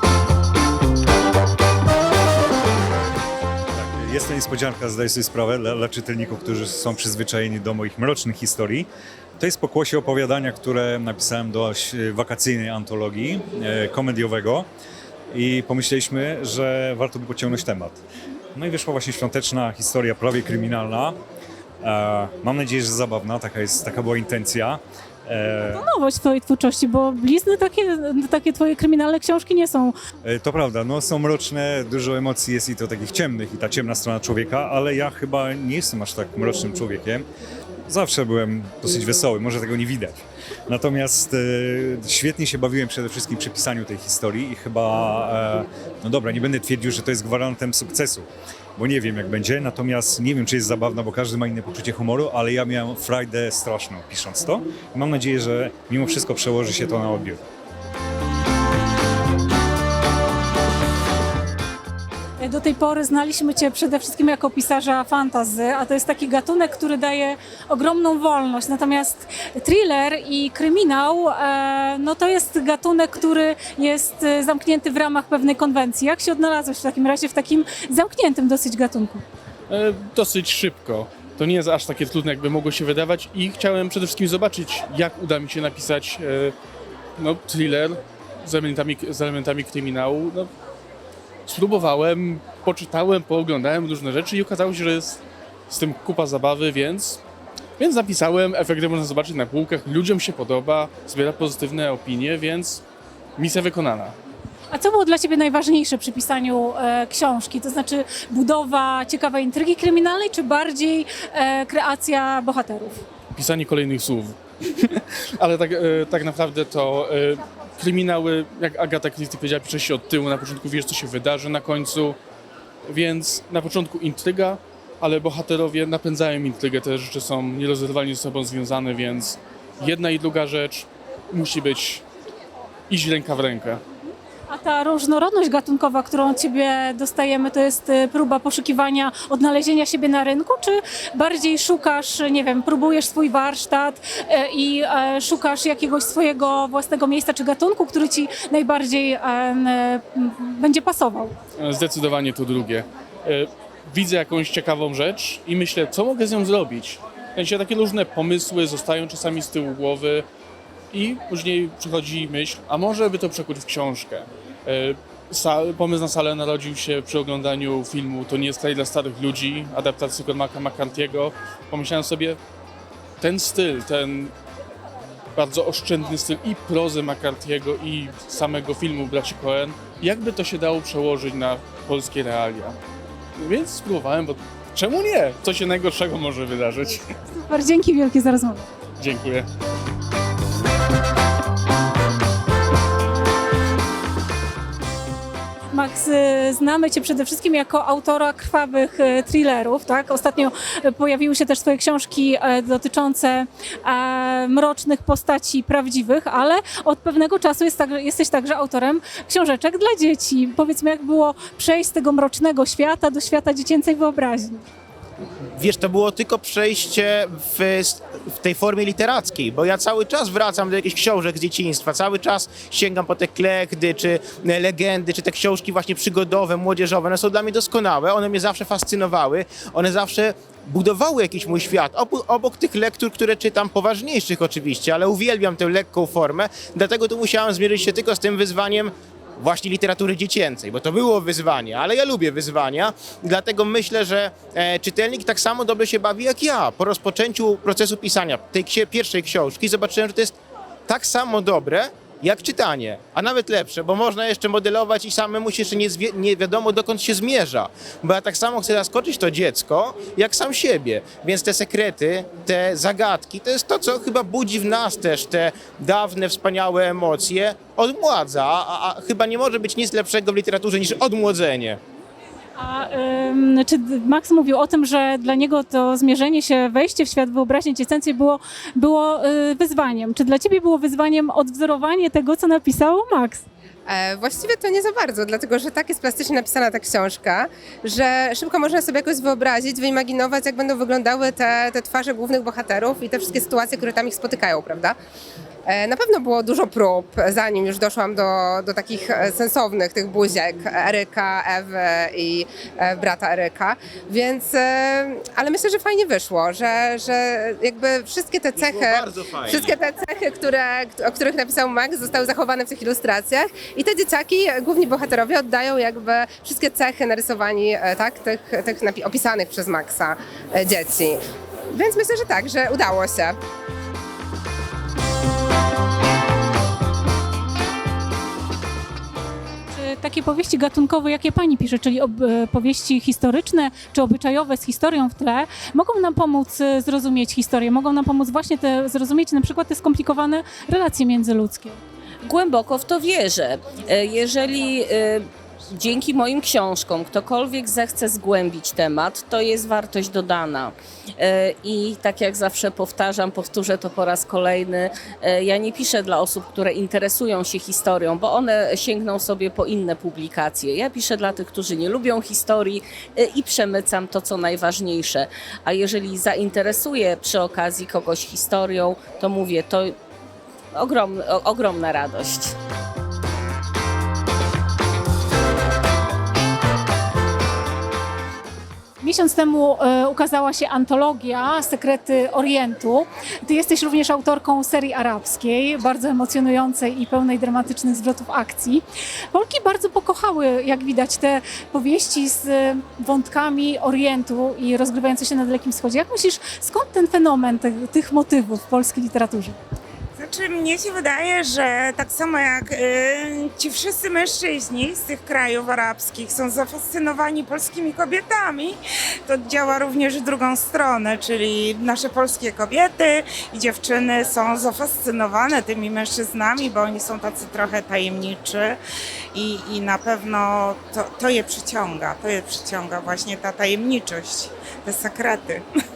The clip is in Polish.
Jest to niespodzianka, zdaję sobie sprawę, dla, dla czytelników, którzy są przyzwyczajeni do moich mrocznych historii. To jest pokłosie opowiadania, które napisałem do e, wakacyjnej antologii e, komediowego i pomyśleliśmy, że warto by pociągnąć temat. No i wyszła właśnie świąteczna historia, prawie kryminalna. E, mam nadzieję, że zabawna, taka, jest, taka była intencja. E, Nowość w twojej twórczości, bo blizny takie, takie twoje kryminalne książki nie są E, To prawda, no są mroczne, dużo emocji jest i to takich ciemnych i ta ciemna strona człowieka, ale ja chyba nie jestem aż tak mrocznym człowiekiem. Zawsze byłem dosyć wesoły, może tego nie widać. Natomiast e, świetnie się bawiłem przede wszystkim przy pisaniu tej historii i chyba, e, no dobra, nie będę twierdził, że to jest gwarantem sukcesu, bo nie wiem jak będzie, natomiast nie wiem czy jest zabawna, bo każdy ma inne poczucie humoru, ale ja miałem frajdę straszną pisząc to mam nadzieję, że mimo wszystko przełoży się to na odbiór. Do tej pory znaliśmy Cię przede wszystkim jako pisarza fantazy, a to jest taki gatunek, który daje ogromną wolność. Natomiast thriller i kryminał, e, no to jest gatunek, który jest e, zamknięty w ramach pewnej konwencji. Jak się odnalazłeś w takim razie w takim zamkniętym dosyć gatunku? E, dosyć szybko. To nie jest aż takie trudne, jakby mogło się wydawać i chciałem przede wszystkim zobaczyć, jak uda mi się napisać no, thriller z elementami, z elementami kryminału. No, spróbowałem, poczytałem, pooglądałem różne rzeczy i okazało się, że jest z tym kupa zabawy, więc, więc napisałem, efekty można zobaczyć na półkach, ludziom się podoba, zbiera pozytywne opinie, więc misja wykonana. A co było dla Ciebie najważniejsze przy pisaniu e, książki? To znaczy budowa ciekawej intrygi kryminalnej, czy bardziej e, kreacja bohaterów? pisanie kolejnych słów. Ale tak, e, tak naprawdę to e, kryminały, jak Agata Christie powiedziała, pisze się od tyłu. Na początku wiesz, co się wydarzy na końcu. Więc na początku intryga, ale bohaterowie napędzają intrygę. Te rzeczy są nierozerwalnie ze sobą związane, więc jedna i druga rzecz musi być iść ręka w rękę. A ta różnorodność gatunkowa, którą od Ciebie dostajemy, to jest e, próba poszukiwania, odnalezienia siebie na rynku, czy bardziej szukasz, nie wiem, próbujesz swój warsztat e, i e, szukasz jakiegoś swojego własnego miejsca czy gatunku, który Ci najbardziej będzie pasował? Zdecydowanie to drugie. E, Widzę jakąś ciekawą rzecz i myślę, co mogę z nią zrobić. W sensie takie różne pomysły zostają czasami z tyłu głowy i później przychodzi myśl, a może by to przekuć w książkę. E, pomysł na salę narodził się przy oglądaniu filmu To nie jest kraj dla starych ludzi, adaptacji Cormaca McCarthy'ego. Pomyślałem sobie, ten styl, ten bardzo oszczędny styl i prozy McCarthy'ego i samego filmu Braci Coen. Jakby to się dało przełożyć na polskie realia? Więc spróbowałem, bo czemu nie? Co się najgorszego może wydarzyć? Super, dzięki wielkie za rozmowę. Dziękuję. Znamy Cię przede wszystkim jako autora krwawych y, thrillerów, tak? Ostatnio y, pojawiły się też Twoje książki e, dotyczące e, mrocznych postaci prawdziwych, ale od pewnego czasu jest tak, jesteś także autorem książeczek dla dzieci. Powiedz mi, jak było przejść z tego mrocznego świata do świata dziecięcej wyobraźni? Wiesz, to było tylko przejście w, w tej formie literackiej, bo ja cały czas wracam do jakichś książek z dzieciństwa, cały czas sięgam po te klechdy, czy legendy, czy te książki właśnie przygodowe, młodzieżowe. One są dla mnie doskonałe, one mnie zawsze fascynowały, one zawsze budowały jakiś mój świat, obok tych lektur, które czytam, poważniejszych oczywiście, ale uwielbiam tę lekką formę, dlatego tu musiałem zmierzyć się tylko z tym wyzwaniem właśnie literatury dziecięcej, bo to było wyzwanie, ale ja lubię wyzwania, dlatego myślę, że e, czytelnik tak samo dobrze się bawi jak ja. Po rozpoczęciu procesu pisania tej pierwszej książki zobaczyłem, że to jest tak samo dobre, jak czytanie, a nawet lepsze, bo można jeszcze modelować i samemu się jeszcze nie, nie wiadomo dokąd się zmierza. Bo ja tak samo chcę zaskoczyć to dziecko, jak sam siebie. Więc te sekrety, te zagadki, to jest to, co chyba budzi w nas też te dawne, wspaniałe emocje, odmładza, a, a chyba nie może być nic lepszego w literaturze niż odmłodzenie. A ym, czy Max mówił o tym, że dla niego to zmierzenie się, wejście w świat wyobraźni dziecięcej było, było y, wyzwaniem? Czy dla ciebie było wyzwaniem odwzorowanie tego, co napisał Max? E, właściwie to nie za bardzo, dlatego że tak jest plastycznie napisana ta książka, że szybko można sobie jakoś wyobrazić, wyimaginować, jak będą wyglądały te, te twarze głównych bohaterów i te wszystkie sytuacje, które tam ich spotykają, prawda? E, Na pewno było dużo prób, zanim już doszłam do, do takich e, sensownych tych buziek Eryka, Ewy i e, brata Eryka, więc, ale myślę, że fajnie wyszło, że, że jakby wszystkie te cechy, wszystkie te cechy, które, o których napisał Max, zostały zachowane w tych ilustracjach i te dzieciaki, główni bohaterowie, oddają jakby wszystkie cechy narysowani, tak, tych, tych opisanych przez Maxa dzieci. Więc myślę, że tak, że udało się. Takie powieści gatunkowe, jakie pani pisze, czyli e, powieści historyczne czy obyczajowe z historią w tle, mogą nam pomóc e, zrozumieć historię, mogą nam pomóc właśnie te, zrozumieć na przykład te skomplikowane relacje międzyludzkie? głęboko w to wierzę. E, Jeżeli dzięki moim książkom ktokolwiek zechce zgłębić temat, to jest wartość dodana. E, I tak jak zawsze powtarzam, powtórzę to po raz kolejny, e, ja nie piszę dla osób, które interesują się historią, bo one sięgną sobie po inne publikacje. Ja piszę dla tych, którzy nie lubią historii e, i przemycam to, co najważniejsze. A jeżeli zainteresuje przy okazji kogoś historią, to mówię, to ogromny, o, ogromna radość. Miesiąc temu e, ukazała się antologia Sekrety Orientu. Ty jesteś również autorką serii arabskiej, bardzo emocjonującej i pełnej dramatycznych zwrotów akcji. Polki bardzo pokochały, jak widać, te powieści z e, wątkami Orientu i rozgrywające się na Dalekim Wschodzie. Jak myślisz, skąd ten fenomen tych, tych motywów w polskiej literaturze? Znaczy, mnie się wydaje, że tak samo jak y, ci wszyscy mężczyźni z tych krajów arabskich są zafascynowani polskimi kobietami, to działa również w drugą stronę, czyli nasze polskie kobiety i dziewczyny są zafascynowane tymi mężczyznami, bo oni są tacy trochę tajemniczy i, i na pewno to, to je przyciąga, to je przyciąga właśnie ta tajemniczość, te sekrety.